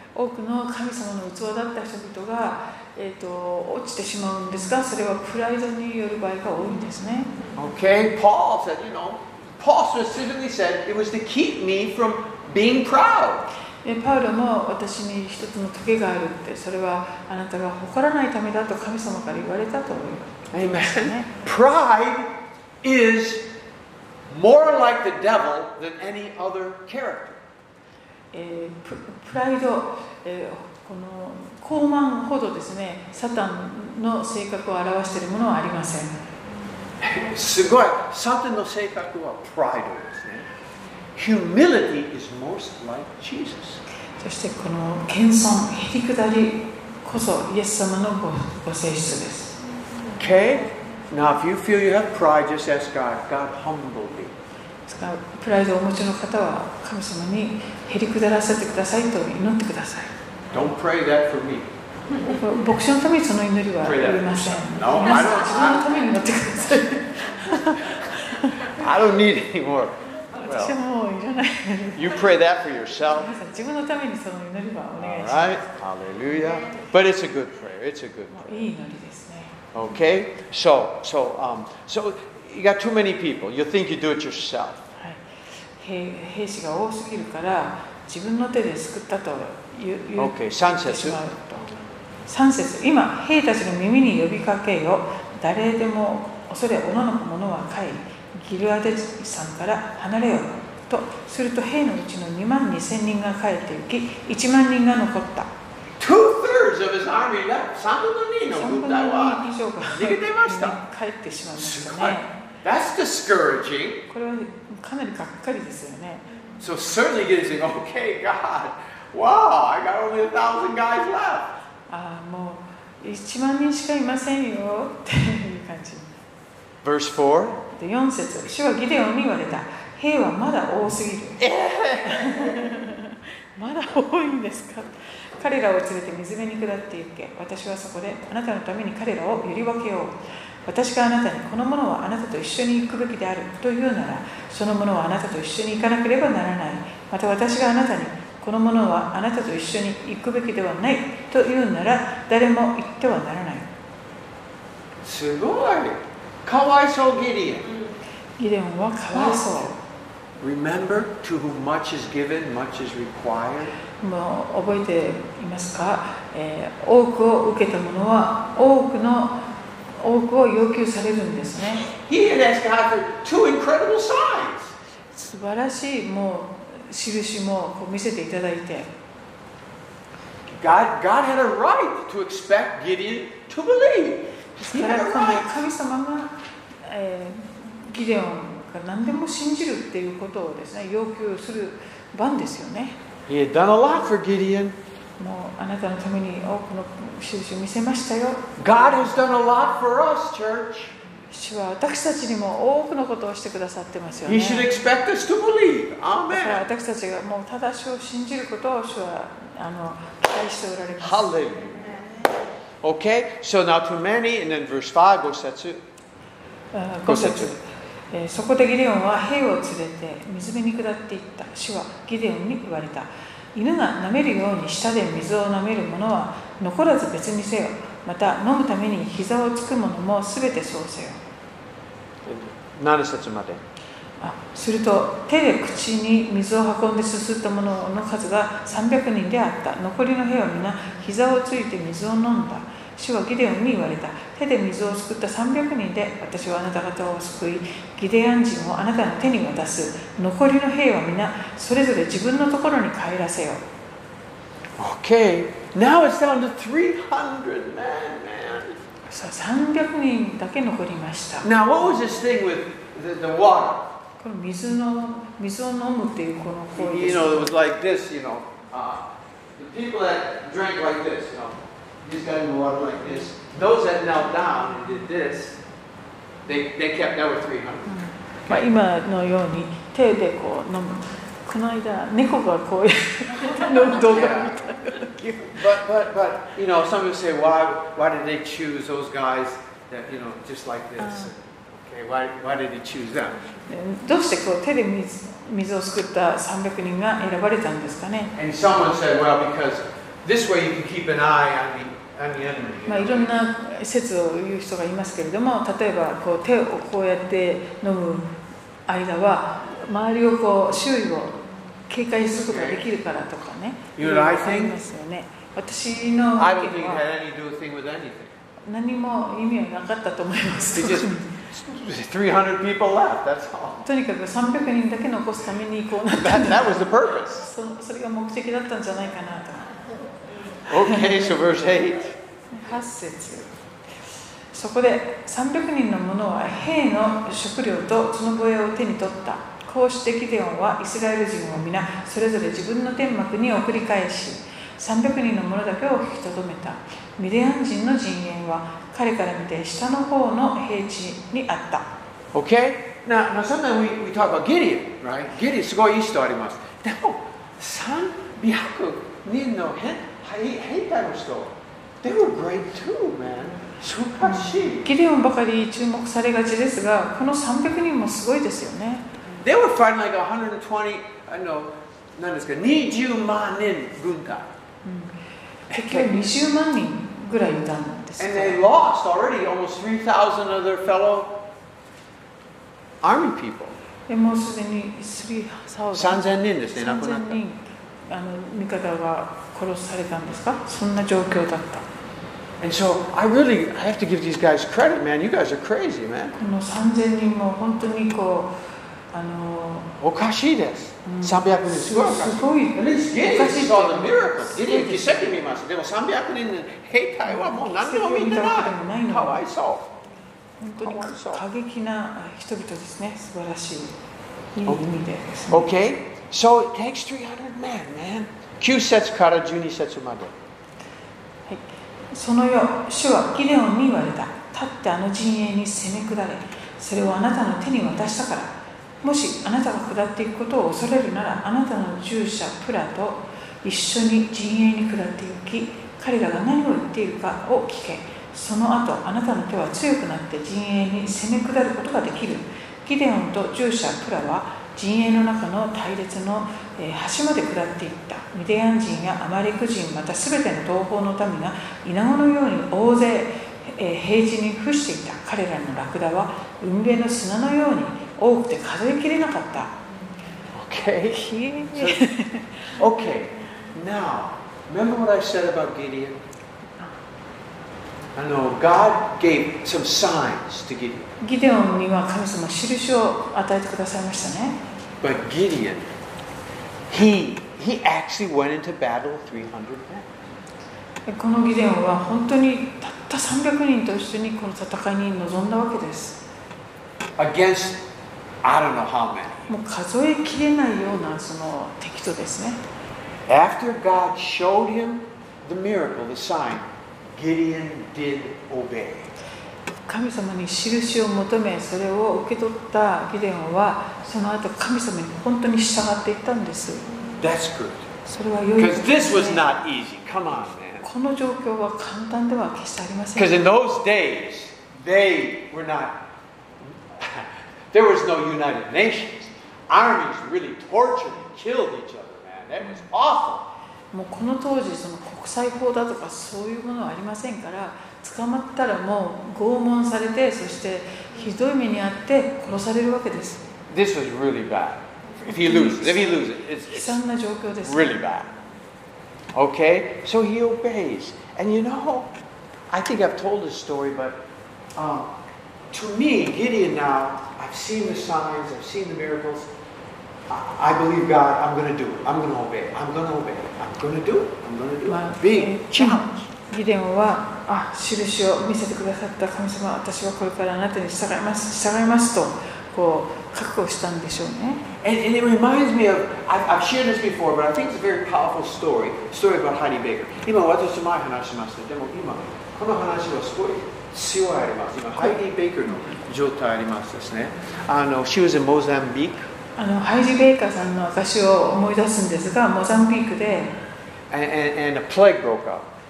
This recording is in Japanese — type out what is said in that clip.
多くの神様の器だった人々が、えー、と落ちてしまうんですがそれはプライドによる場合が多いんですね Okay, Paul said, you know, Paul specifically said it was to keep me from being proud. でパウロも私に一つのトゲがあるってそれはあなたが誇らないためだと神様から言われたと思いました Amen. ね Pride is more like the devil than any other character. えーププライド、えーこの高慢ほどですねサタンの性格を表しているものはありませんすごいサタンの性格はプライドですね。Humility is most like Jesus. そしてこの謙遜へりくだりこそイエス様のごご性質です Okay? Now, if you feel you have pride, just ask God, God, humble me. ですからプライドをお持ちの方は神様にへりくだらせてくださいと祈ってください Don't pray that for me. 牧師のためにその祈りは祈りません No, I 皆 don't- さん自分のために祈ってください I don't need any more. 私は Well, もういらない you pray that for yourself. 皆さん自分のためにその祈りはお All 願いしま right. Hallelujah. But it's a good prayer. It's a good すもう prayer. いい祈りですね Okay? So, so, um, so you got too many people. You think you do it yourself. はい、兵兵士が多すぎるから自分の手で救ったと言う言う Okay, 3言ってし節まうと3節今兵たちの耳に呼びかけよ誰でも恐れおののく者はかいギルアデさんから離れよとすると兵のうちの2万2千人が帰っていき1万人が残った Two thirds of his army left. 3分の2以上が逃げてました帰ってしまいましたね That's discouraging. これはかなりがっかりですよね So certainly getting saying, okay, God, wow, I got only a thousand guys left. ああもう1万人しかいませんよっていう感じ Verse 4. で4節主はギデオンに言われた兵はまだ多すぎる まだ多いんですか彼らを連れて水辺に下って行け私はそこであなたのために彼らを揺り分けよう私があなたにこの者はあなたと一緒に行くべきであるというならその者はあなたと一緒に行かなければならないまた私があなたにこの者はあなたと一緒に行くべきではないというなら誰も行ってはならないすごい。かわいそう Gideon. ギデオンはかわいそう Remember, to whom much is given, much is required. もう覚えていますか、えー多くを受けたものは多くの多くを要求されるんですね He had asked God for two incredible signs. 素晴らしいもう印もこう見せていただいて God, God had a right to expect Gideon to believe. です He か had ら a この right. 神様が、えーギデオンが何でも信じるっていうことをですね要求する番ですよね He had done a lot for Gideon. もうあなたのために多くの印を見せましたよ God has done a lot for us, church. 主は私たちにも多くのことをしてくださってますよ He ね should expect us to believe. だから Amen. 私たちがもうただ主を信じることを主はあの期待しておられます。 Hallelujah. Okay, so now to many, and then verse 5, Gosetsu. うんごご説説えーそこでギデオンは兵を連れて水辺に下っていった主はギデオンに言われた犬が舐めるように舌で水を舐める者は残らず別にせよまた飲むために膝をつく者も全てそうせよ7節まで。あすると手で口に水を運んですすった者の数が300人であった残りの兵は皆膝をついて水を飲んだ主はギデオンに言われた手で水をすくった300人で私はあなた方を救いギデアン人をあなたの手に渡す残りの兵は皆それぞれ自分のところに帰らせよ Okay, now it's down to 300 men, man. さあ300人だけ残りました Now, what was this thing with the, the water? この水の水を飲むっていうこの行為で You す know, it was like this, you know. Uh, the people that drank like this, you know, these guys in the water like this. Those that knelt down and did this, they, they kept, that were 300. まあ、今のように手でこう飲むこの間猫がこういう の動画を見た But, but, but, you know, some people say, why, why did they choose those guys that, you know, just like this? Okay, why, why did he choose them? どうしてこう手で水水をすくった300人が選ばれたんですかね、 And someone said, well, because this way you can keep an eye on the, on the enemy. まあ、いろんな説を言う人がいますけれども例えばこう手をこうやって飲む間は周りをこう周囲を警戒することができるからとかね You know what I あ think? りますよね私の意見 I don't think it は had any to do thing with anything. 何も意味はなかったと思います They just 300 people left, that's all. とにかく300人だけ残すためにこうなった That, that was the purpose. そそれが目的だったんじゃないかなと Okay, so verse 8. 8節そこで300人の者は兵の食料とその護衛を手に取ったこうしてギデオンはイスラエル人を皆それぞれ自分の天幕に送り返し300人の者だけを引き留めたミディアン人の陣営は彼から見て下の方の平地にあった Okay? Now, now sometimes we, we talk about Gideon, right? Gideon, すごいいい人あります。でも、300人の変兵兵隊の人、they were great too, man. 素晴らしい。ギデオンばかり注目されがちですがこの300人もすごいですよね They were fighting like 120, I know, 何ですか、20万人軍隊。結局20万人ぐらいいたんです And から they lost already almost 3,000 of their fellow army people. でもうすでに3,000 3,000人ですね、亡くなっ3000人あの味方が殺されたんですかそんな状況だったた。And so, I really, I have to give these guys credit, man. You guys are crazy, man. この3000人も本当にこうあのおかしいです。うん300人すすごごいいおおかかししいい。おかしいって miracle. ギリギリ奇跡見ます。でも300人の兵隊はもう何も見て奇跡を見たこともななのいい。にかわいそ本当にかわいそう過激な人々ですね素晴らしいいい意味でですう。ね Okay? So it takes 300 men, man. 9節から12節まで。はい、その夜、主はギデオンに言われた。立ってあの陣営に攻め下れ、それをあなたの手に渡したから。もしあなたが下っていくことを恐れるなら、あなたの従者プラと一緒に陣営に下って行き、彼らが何を言っているかを聞け。その後、あなたの手は強くなって陣営に攻め下ることができる。ギデオンと従者プラは陣営の中の隊列のえー端まで下っていったミディアン人やアマレク人また全ての東方の民が稲穂のように大勢えー平地に伏していた彼らのラクダは海辺の砂のように多くて数えきれなかった Okay? ひえ Okay. Now, remember what I said about Gideon? I know God gave some signs to Gideon. ギデオンには神様印を与えてくださいましたね But Gideon, he, he actually went into battle with 300 men. でこのギデオンは本当にたった300人と一緒にこの戦いに臨んだわけです against I don't know how many. もう数えきれないようなその敵とですね After God showed him the miracle, the sign, Gideon did obey. 神様に印を求めそれを受け取ったギデオンはその後神様に本当に従っていったんです That's good. それは良いこと Because で this す was ね not easy. Come on, man. この状況は簡単では決してありませ Because ん in those days, they were not, there was no United Nations. Armies really tortured and killed each other, man. That was awful. もうこの当時その国際法だとかそういうものはありませんから捕まったらもう拷問されてそしてひどい目に遭って殺されるわけです This was really bad. If you lose it, if you lose it, 悲 it's, 惨な状況です really bad. Okay, so he obeys, and you know, I think I've told this story, but um, to me, Gideon now, I've seen the signs, I've seen the miracles. I, I believe God. I'm going to do it. I'm going to obey. I'm going to obey. I'm going to do it. I'm going to do まあ it. えー Big challenge. ギデオンは、あ、印を見せてくださった神様、私はこれからあなたに従います、従いますと、こう、覚悟したんでしょうね。 And, and it reminds me of, I've, I've shared this before, but I think it's a very powerful story, story about Heidi Baker. 今私と前話しました。でも今、この話はすごい強いあります。今、ハイディ・ベイカーの状態ありますですね。あの、She was in Mozambique, あの、ハイジ・ベイカーさんの証を思い出すんですが、モザンビークで、 and, and, and a plague broke out.